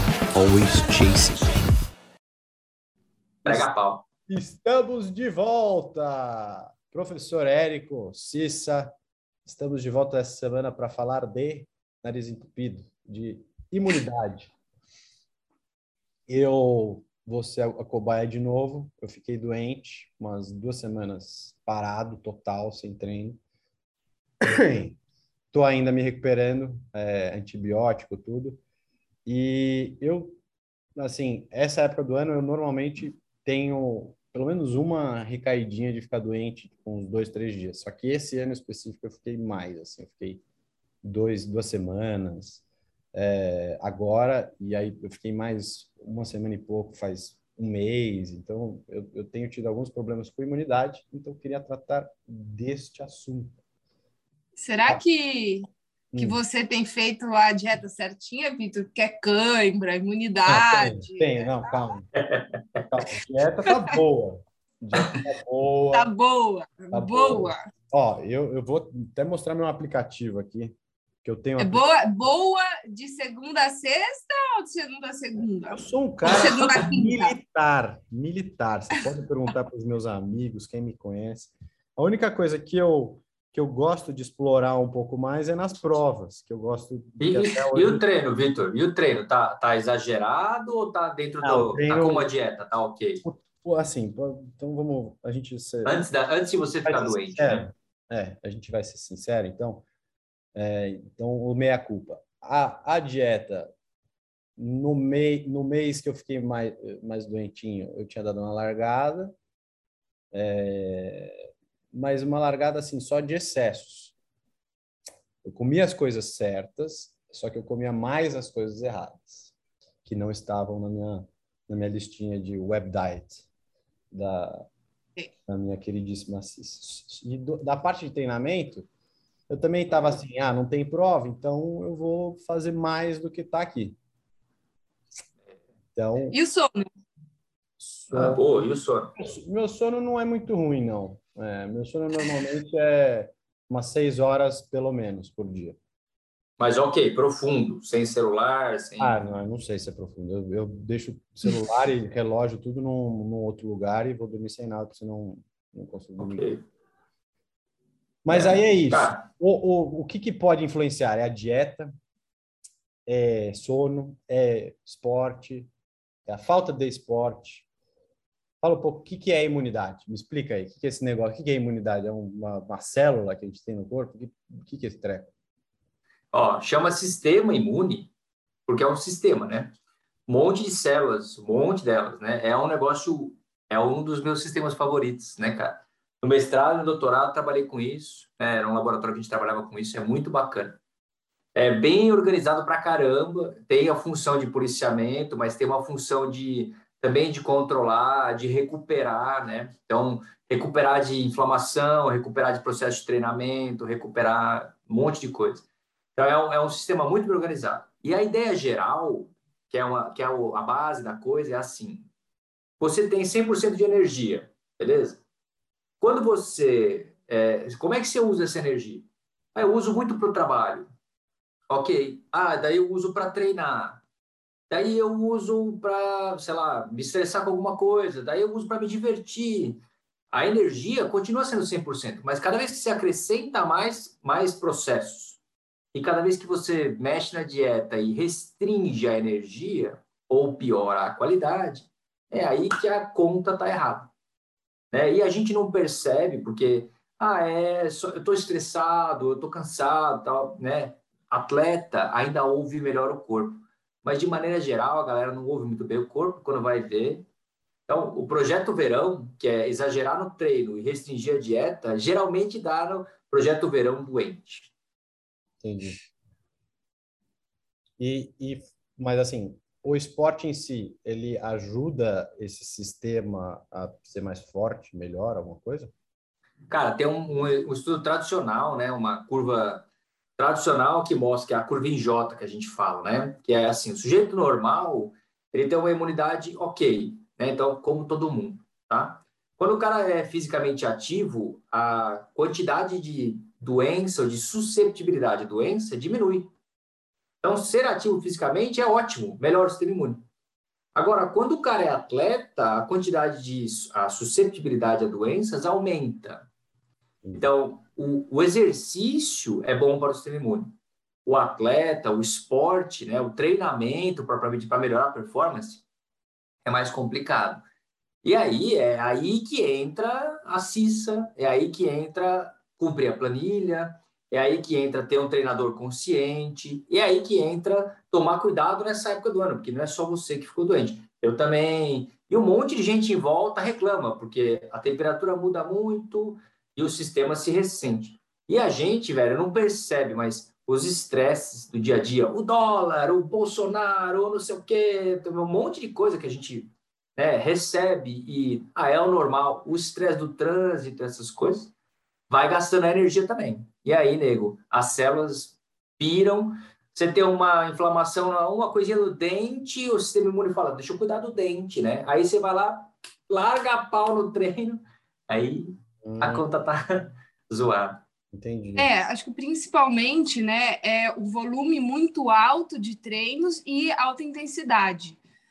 Always chasing. Prega pau. Estamos de volta! Professor Érico, Cissa, estamos de volta essa semana para falar de nariz entupido, de imunidade. Eu ser a cobaia de novo. Eu fiquei doente, umas duas semanas parado, total, sem treino. Estou ainda me recuperando, é, antibiótico, tudo. E eu, assim, essa época do ano eu normalmente tenho pelo menos uma recaidinha de ficar doente com uns dois, três dias. Só que esse ano específico eu fiquei mais, assim, eu fiquei dois, duas semanas é, agora, e aí eu fiquei mais uma semana e pouco, faz um mês, então eu, eu tenho tido alguns problemas com imunidade, então eu queria tratar deste assunto. Será que, que hum. você tem feito a dieta certinha, Vitor? Que é cãibra, imunidade? Ah, tem, tem, não, calma. calma. A dieta tá boa. dieta tá boa. Tá boa, tá boa. boa. Ó, eu, eu vou até mostrar meu aplicativo aqui que eu tenho. É boa, boa de segunda a sexta ou de segunda a segunda? Eu sou um cara militar, militar. Você pode perguntar para os meus amigos, quem me conhece. A única coisa que eu que eu gosto de explorar um pouco mais é nas provas, que eu gosto. E, hoje... e o treino, Vitor? E o treino? Tá, tá exagerado ou tá dentro Não, do. Tá treino... Tá como a dieta? Tá ok? Assim, então vamos. A gente. Ser... Antes, da, antes de você ficar doente. Né? É, a gente vai ser sincero, então. É, então, o meia-culpa. A, a dieta, no, mei, no mês que eu fiquei mais, mais doentinho, eu tinha dado uma largada, é, mas uma largada assim, só de excessos. Eu comia as coisas certas, só que eu comia mais as coisas erradas, que não estavam na minha, na minha listinha de web diet da, da minha queridíssima Cis. E da parte de treinamento, eu também estava assim, ah, não tem prova, então eu vou fazer mais do que está aqui. Então. E o sono? sono... Ah, boa, e o sono? Meu sono não é muito ruim, não. É, meu sono normalmente é umas seis horas, pelo menos, por dia. Mas ok, profundo, sem celular, sem. Ah, não, não sei se é profundo. Eu, eu deixo celular e relógio tudo num, num, outro lugar e vou dormir sem nada, porque senão não consigo dormir. Okay. Mas é, aí é isso. Tá. O, o, o que, que pode influenciar? É a dieta, é sono, é esporte, é a falta de esporte. Fala um pouco o que, que é imunidade. Me explica aí. O que, que é esse negócio? O que, é imunidade? É uma, uma célula que a gente tem no corpo? O que, que é esse treco? Ó, chama sistema imune, porque é um sistema, né? Um monte de células, um monte delas, né? É um negócio, é um dos meus sistemas favoritos, né, cara? No mestrado e no doutorado trabalhei com isso, né? era um laboratório que a gente trabalhava com isso, é muito bacana. É bem organizado para caramba, tem a função de policiamento, mas tem uma função de também de controlar, de recuperar, né? Então, recuperar de inflamação, recuperar de processo de treinamento, recuperar um monte de coisa. Então, é um, é um sistema muito bem organizado. E a ideia geral, que é, uma, que é a base da coisa, é assim: você tem 100% de energia, beleza? Quando você. É, como é que você usa essa energia? Ah, eu uso muito para o trabalho. Ok. Ah, daí eu uso para treinar. Daí eu uso para, sei lá, me estressar com alguma coisa. Daí eu uso para me divertir. A energia continua sendo 100%, mas cada vez que você acrescenta mais, mais processos, e cada vez que você mexe na dieta e restringe a energia, ou piora a qualidade, é aí que a conta está errada. Né? E a gente não percebe porque, ah, é, só, eu estou estressado, eu estou cansado, tal, né? Atleta ainda ouve melhor o corpo. Mas, de maneira geral, a galera não ouve muito bem o corpo quando vai ver. Então, o projeto verão, que é exagerar no treino e restringir a dieta, geralmente dá no projeto verão doente. Entendi. E, e, mas assim, o esporte em si, ele ajuda esse sistema a ser mais forte, melhor, alguma coisa? Cara, tem um, um, estudo tradicional, né? Uma curva tradicional que mostra que é a curva em J que a gente fala, né? Que é assim, o sujeito normal, ele tem uma imunidade ok, né? Então, como todo mundo, tá? quando o cara é fisicamente ativo, a quantidade de doença ou de susceptibilidade à doença diminui. Então, ser ativo fisicamente é ótimo, melhora o sistema imune. Agora, quando o cara é atleta, a quantidade de a susceptibilidade a doenças aumenta. Então, o, o exercício é bom para o sistema imune. O atleta, o esporte, né, o treinamento propriamente para melhorar a performance é mais complicado. E aí é aí que entra a CISA, é aí que entra cumprir a planilha, é aí que entra ter um treinador consciente, é aí que entra tomar cuidado nessa época do ano, porque não é só você que ficou doente. Eu também. E um monte de gente em volta reclama, porque a temperatura muda muito e o sistema se ressente. E a gente, velho, não percebe, mas os estresses do dia a dia, o dólar, o Bolsonaro, não sei o quê, um monte de coisa que a gente né, recebe e ah, é o normal, o estresse do trânsito, essas coisas, vai gastando energia também. E aí, nego, as células piram, você tem uma inflamação, uma coisinha no dente, o sistema imune fala, deixa eu cuidar do dente, né? Aí você vai lá, larga a pau no treino, aí hum. a conta tá zoada. Entendi. É, acho que principalmente, né, é o volume muito alto de treinos e alta intensidade.